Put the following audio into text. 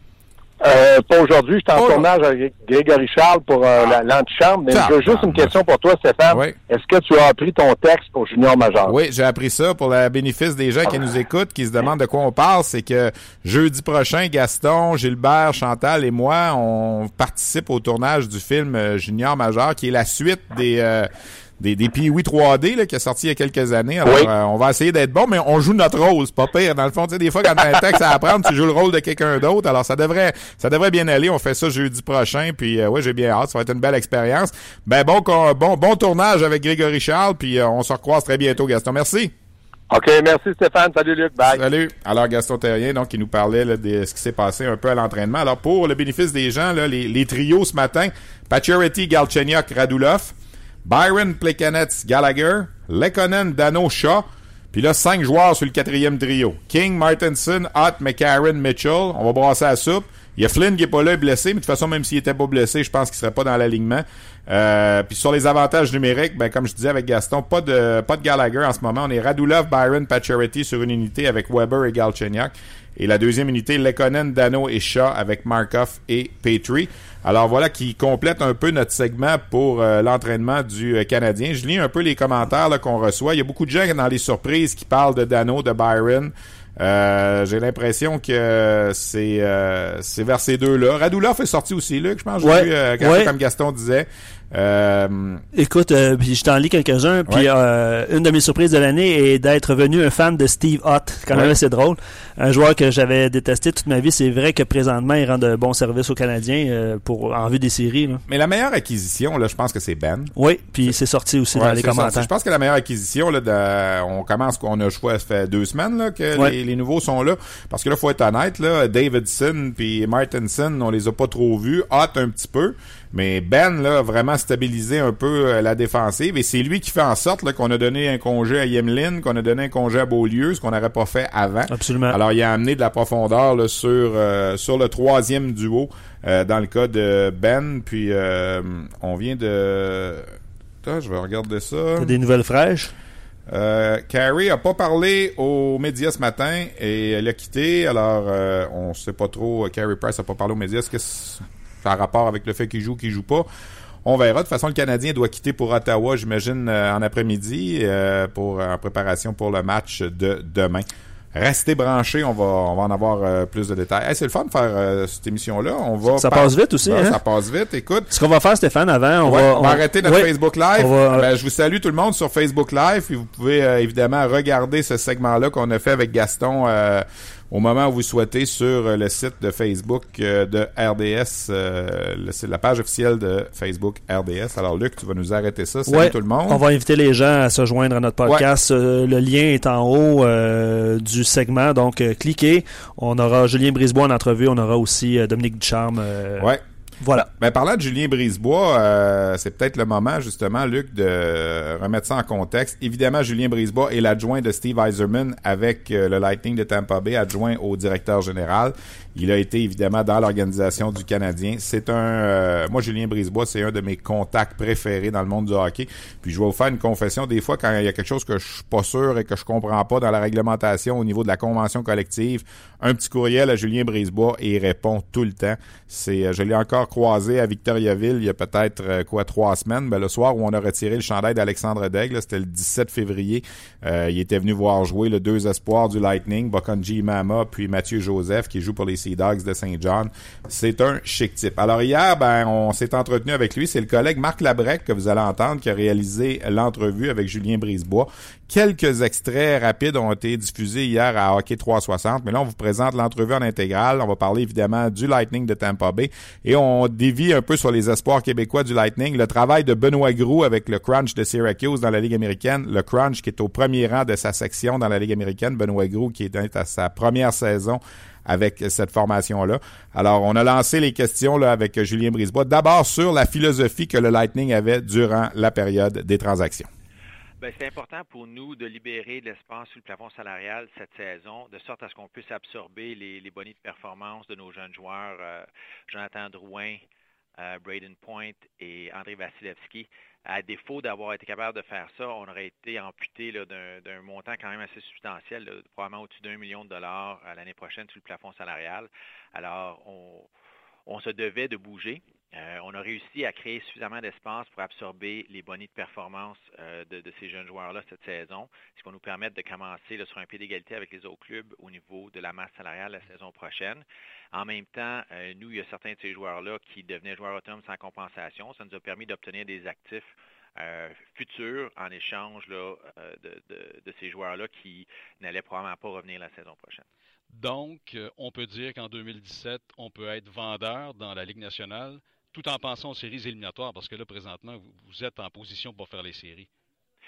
Euh, pas aujourd'hui, je suis en tournage avec Grégory Charles pour euh, l'antichambre, mais j'ai juste une question pour toi, Stéphane. Est-ce que tu as appris ton texte pour Junior Major? Oui, j'ai appris ça pour le bénéfice des gens qui nous écoutent, qui se demandent de quoi on parle. C'est que jeudi prochain, Gaston, Gilbert, Chantal et moi, on participe au tournage du film euh, Junior Major, qui est la suite des... Euh, des, des oui 3D là, qui est sorti il y a quelques années. Alors, euh, on va essayer d'être bon, mais on joue notre rôle, c'est pas pire. Dans le fond, tu sais, des fois, quand tu as un texte à apprendre, tu joues le rôle de quelqu'un d'autre. Alors, ça devrait ça devrait bien aller. On fait ça jeudi prochain, puis euh, ouais, j'ai bien hâte. Ça va être une belle expérience. Ben bon, bon, bon tournage avec Grégory Charles, puis euh, on se recroise très bientôt, Gaston. Merci. OK, merci Stéphane. Salut Luc. Bye. Salut. Alors Gaston Terrien, donc, qui nous parlait de ce qui s'est passé un peu à l'entraînement. Alors, pour le bénéfice des gens, là, les, les trios ce matin, Pacioretty, Galchenyuk, Radulov. Byron Plekanec Gallagher, Lekonen Dano Shaw, puis là, cinq joueurs sur le quatrième trio. King, Martinson, Hott, McCarron, Mitchell. On va brasser la soupe. Il y a Flynn qui est pas là, blessé, mais de toute façon, même s'il était pas blessé, je pense qu'il serait pas dans l'alignement. Euh, puis sur les avantages numériques, ben comme je disais avec Gaston, pas de pas de Gallagher en ce moment. On est Radulov, Byron, Pacioretty sur une unité avec Weber et Galchenyuk. Et la deuxième unité, Lekonen, Dano et Shaw avec Markov et Petrie. Alors voilà qui complète un peu notre segment pour euh, l'entraînement du euh, Canadien. Je lis un peu les commentaires qu'on reçoit. Il y a beaucoup de gens dans les surprises qui parlent de Dano, de Byron. Euh, j'ai l'impression que c'est c'est vers ces deux-là. Radulov est sorti aussi, Luc, je pense. J'ai vu, comme Gaston disait. Euh, Écoute, euh, je t'en lis quelques-uns. Puis euh, une de mes surprises de l'année est d'être venu un fan de Steve Ott. Quand même assez drôle. Un joueur que j'avais détesté toute ma vie. C'est vrai que présentement, il rend de bons services aux Canadiens euh, pour en vue des séries. Mais la meilleure acquisition, là, je pense que c'est Ben. Oui, puis c'est sorti aussi dans les commentaires. Je pense que la meilleure acquisition, là, on commence qu'on a choisi, ça fait deux semaines là, que les, nouveaux sont là. Parce que là, faut être honnête, là, Davidson puis Martinson, on les a pas trop vus. Ott un petit peu. Mais Ben, là, vraiment stabilisé un peu euh, la défensive. Et c'est lui qui fait en sorte qu'on a donné un congé à Yemlin, qu'on a donné un congé à Beaulieu, ce qu'on n'aurait pas fait avant. Absolument. Alors, il a amené de la profondeur là, sur, euh, sur le troisième duo euh, dans le cas de Ben. Puis, on vient de... Attends, je vais regarder ça. des nouvelles fraîches? Euh, Carrie a pas parlé aux médias ce matin et elle a quitté. Alors, on sait pas trop. Carrie Price a pas parlé aux médias. Est-ce que par rapport avec le fait qu'il joue ou qu'il joue pas. On verra. De toute façon, le Canadien doit quitter pour Ottawa, j'imagine, euh, en après-midi euh, pour en préparation pour le match de demain. Restez branchés, on va, on va en avoir euh, plus de détails. c'est le fun de faire cette émission-là. On va ça passe vite aussi. Ben, hein? Ça passe vite. Écoute. Ce qu'on va faire, Stéphane, avant, on, va, on va arrêter notre Facebook Live. Ben, je vous salue tout le monde sur Facebook Live. Puis vous pouvez évidemment regarder ce segment-là qu'on a fait avec Gaston au moment où vous souhaitez sur euh, le site de Facebook euh, de RDS, euh, c'est la page officielle de Facebook RDS. Alors Luc, tu vas nous arrêter ça. Salut tout le monde. On va inviter les gens à se joindre à notre podcast. le lien est en haut du segment, donc cliquez. On aura Julien Brisebois en entrevue, on aura aussi Dominique Ducharme. ouais. Voilà. Ben, parlant de Julien Brisebois, euh, c'est peut-être le moment, justement, Luc, de remettre ça en contexte. Évidemment, Julien Brisebois est l'adjoint de Steve Eiserman avec euh, le Lightning de Tampa Bay, adjoint au directeur général. Il a été évidemment dans l'organisation du Canadien. C'est un, euh, moi Julien Brisebois, c'est un de mes contacts préférés dans le monde du hockey. Puis je vais vous faire une confession. Des fois, quand il y a quelque chose que je suis pas sûr et que je comprends pas dans la réglementation au niveau de la convention collective, un petit courriel à Julien Brisebois et il répond tout le temps. C'est, euh, je l'ai encore croisé à Victoriaville il y a peut-être euh, quoi trois semaines. Ben, le soir où on a retiré le chandail d'Alexandre Daigle, c'était le 17 février. il était venu voir jouer le deux espoirs du Lightning, Bokanji Mama puis Mathieu Joseph qui joue pour les Sea Dogs de Saint John. C'est un chic type. Alors hier, ben, on s'est entretenu avec lui. C'est le collègue Marc Labrec que vous allez entendre qui a réalisé l'entrevue avec Julien Brisebois. Quelques extraits rapides ont été diffusés hier à Hockey 360, mais là, on vous présente l'entrevue en intégrale. On va parler évidemment du Lightning de Tampa Bay et on dévie un peu sur les espoirs québécois du Lightning. Le travail de Benoît Groux avec le Crunch de Syracuse dans la Ligue américaine. Le Crunch qui est au premier rang de sa section dans la Ligue américaine. Benoît Groux qui est à sa première saison avec cette formation-là. Alors, on a lancé les questions là, avec Julien Brisebois. D'abord sur la philosophie que le Lightning avait durant la période des transactions. Ben, c'est important pour nous de libérer de l'espace sur le plafond salarial cette saison, de sorte à ce qu'on puisse absorber les, les bonnies de performance de nos jeunes joueurs, euh, Jonathan Drouin, euh, Braden Point et André Vasilevski à défaut d'avoir été capable de faire ça, on aurait été amputé d'un montant quand même assez substantiel, probablement au-dessus d'un million de dollars l'année prochaine sur le plafond salarial. Alors, on se devait de bouger. Euh, on a réussi à créer suffisamment d'espace pour absorber les bonnies de performance euh, de, ces jeunes joueurs-là cette saison, ce qui va nous permettre de commencer sur un pied d'égalité avec les autres clubs au niveau de la masse salariale la saison prochaine. En même temps, euh, nous, il y a certains de ces joueurs-là qui devenaient joueurs autonomes sans compensation. Ça nous a permis d'obtenir des actifs futurs en échange de, ces joueurs-là qui n'allaient probablement pas revenir la saison prochaine. Donc, on peut dire qu'en 2017, on peut être vendeur dans la Ligue nationale tout en pensant aux séries éliminatoires, parce que là, présentement, vous, êtes en position pour faire les séries.